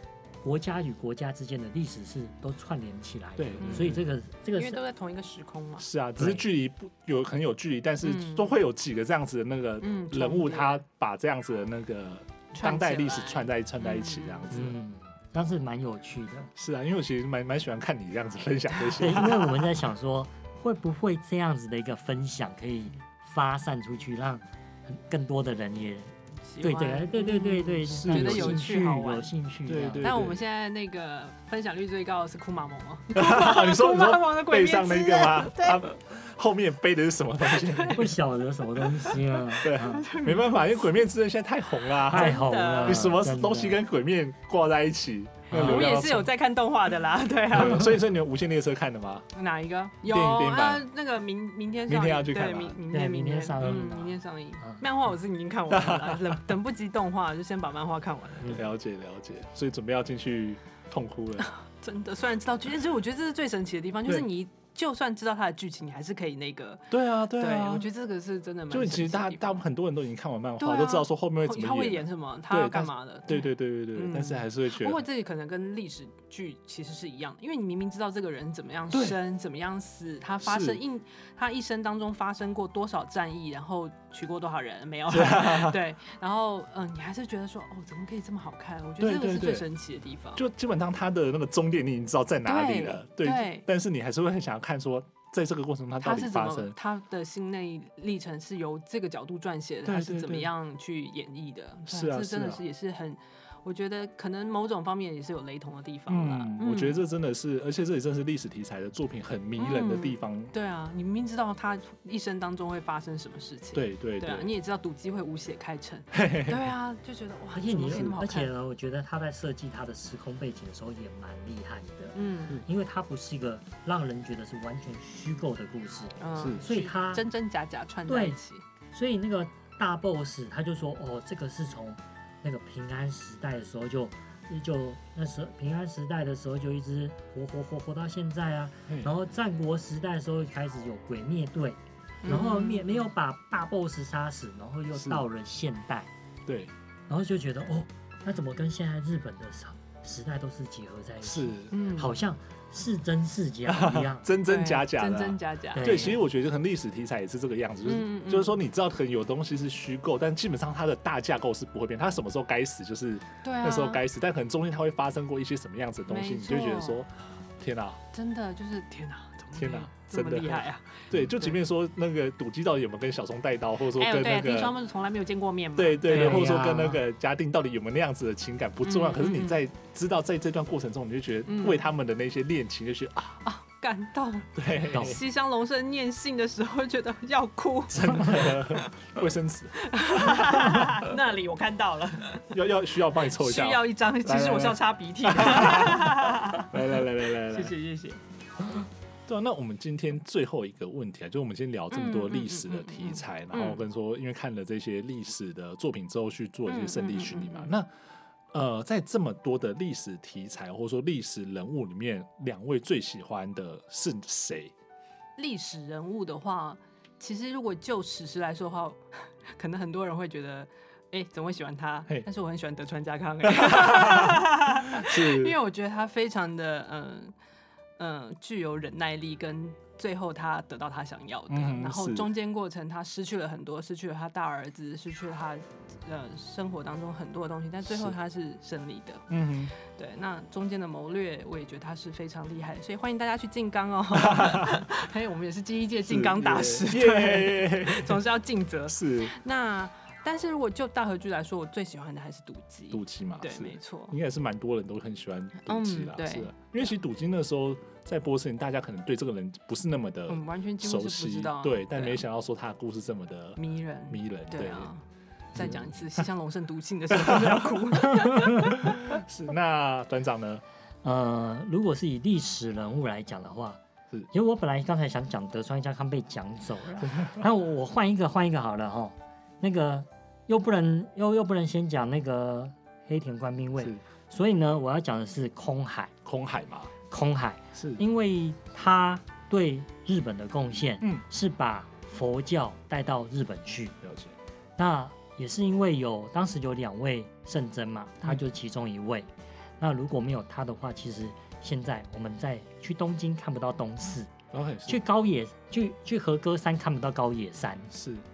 国家与国家之间的历史是都串联起来的对，所以这个这个因为是都在同一个时空嘛。是啊，只是对距离不有很有距离，但是嗯都会有几个这样子的那个嗯人物，重叠他把这样子的那个串当代起历史来串在串在一起这样子。嗯，但是蛮有趣的。是啊，因为我其实蛮蛮喜欢看你这样子分享这对，些。因为我们在想说，会不会这样子的一个分享可以发散出去，让更多的人也喜对这欢个，对对对对，是让觉得有兴趣趣好玩有兴趣这对样，对但我们现在那个分享率最高的是库玛蒙哦， 你说库你玛说蒙的鬼啊背灭上那之个刃，吗？他后面背的是什么东 西？不晓得什么东西啊，对啊 没办法，因为《鬼面之刃》现在太红啦、太红了，你什么真的东西跟鬼面挂在一起，那我流我量也要是有冲。在看动画的 啦，对啊，对所以说你有《无限列车》看的吗？哪一个？有电影电影啊版，那个明明天上映明天要去看对，吧明明对天明天上映嗯吧明天上映啊。漫画我是已经看完 了啦，等等不及动画，就先把漫画看完了。了解了解，所以准备要进去痛哭了。真的，虽然知道剧，但是我觉得这是最神奇的地方，就是对你就算知道它的剧情，你还是可以那个。对啊，对对，啊，我觉得这个是真的蛮就神你奇其的实地方。大大很多人都已经看完漫对画，啊都知道说后面会后怎他么会演演啊。什么，他对要干但是嘛的？对对对对对，嗯但是还是会觉不过得这个可能跟历史剧其实是一样的，因为你明明知道这个人怎么样对生、怎么样死，他发是生一他一生当中发生过多少战役，然后娶过多少人，没有 对，然后嗯、呃你还是觉得说哦，怎么可以这么好看？我觉对得这个对是最对神奇的地方。就基本上他的那个终点你已经知道在哪里了，对对但是你还是会很想要看说，在这个过程中他到他底是怎发么生，他的心内历程是由这个角度撰写的，对他是对怎么对样去演绎的？对是啊这是真的啊是也是很，我觉得可能某种方面也是有雷同的地方啦。嗯，我觉得这真的是，而且这也真的是历史题材的作品很迷人的地方。对啊，你明明知道他一生当中会发生什么事情，对对对对啊，你也知道赌鸡会无血开 城，对啊，就觉得哇，而且怎么你可以那么，好而且看？呢，我觉得他在设计他的时空背景的时候也蛮厉害的，嗯因为它不是一个让人觉得是完全虚构的故事，嗯，所以它真真假假串在一起，所以那个大 boss 他就说，哦，这个是从那个平安时代的时候就就那时候平安时代的时候就一直活活活活到现在啊，嗯然后战国时代的时候开始有鬼灭队，然嗯后灭没有把大 boss 杀死，然后又嗯是到了现代，对，然后就觉得哦，那怎么跟现在日本的时时代都是结合在一是，起，嗯，好像是真是假一样 真真假假真的啊、真假假，对对，其实我觉得可能历史题材也是这个样子，就是、嗯嗯嗯就是说，你知道可能有东西是虚构，但基本上它的大架构是不会变。它什么时候该死，就是对啊，那时候该死，但可能中间它会发生过一些什么样子的东西，没你错就会觉得说，天哪、真的就是天哪，怎么天哪可以这么真的厉害啊！嗯对，就即便说那个赌鸡到底有没有跟小松带刀，或者说哎跟呦，对那啊，听说他个。们从来没有见过面嘛，对对啊对，对或者说呀跟那个嘉定到底有没有那样子的情感不重要，嗯可是嗯你嗯在知道在这段过程中，你就觉得嗯为他们的那些恋情，就觉得啊，感动。对，懂西乡隆盛念信的时候，觉得要哭，真的卫生纸那里我看到 了，要要需要帮你凑一需下哦，要一张，其实我是要擦鼻涕的。来来来来来来，谢谢谢谢，对啊，那我们今天最后一个问题啊，就我们先聊这么多嗯嗯历嗯史嗯的嗯题材，嗯然后跟说，因为看了这些历史的作品之后去做一些圣地巡礼嘛。嗯嗯嗯嗯那呃，在这么多的历史题材或者说历史人物里面，两位最喜欢的是谁？历史人物的话，其实如果就史实来说的话， 可能很多人会觉得，哎、怎么会喜欢他嘿？但是我很喜欢 德川家康、欸，是因为我觉得他非常的嗯。嗯具有忍耐力，跟最后他得到他想要的。嗯然后是中间过程他失去了很多，失去了他大儿子，失去了他呃生活当中很多的东西，但最后是他是胜利的。嗯哼，对，那中间的谋略，我也觉得他是非常厉害的，所以欢迎大家去静冈 哦。 还有我们也是第一届静冈大师，是对，耶总是要尽责。 是那但是如果就大和剧来说，我最喜欢的还是赌鸡。赌鸡嘛，对，是没错。应该也是蛮多人都很喜欢赌鸡啦，嗯对是的，因为其实赌鸡那时候在波士顿，大家可能对这个人不是那么的嗯，完全几乎熟是不悉知道啊，，对，但啊没想到说他的故事这么的迷人，迷人，对对，啊。再讲一 次，《西乡隆盛读信》的时候真的要哭。是。那团长呢？呃，如果是以历史人物来讲的话，是因为我本来刚才想讲德川家康被讲走了，那我我换一个换一个好了哈，那个又不能又又不能先讲那个黑田官兵卫，是所以呢，我要讲的是空海，空海嘛？空海，是，因为他对日本的贡献嗯，是把佛教带到日本去，了解，那也是因为有当时有两位圣真嘛，嗯他就是其中一位。那如果没有他的话，其实现在我们在去东京看不到东寺，然后也是去高野去去和歌山看不到高野山，是，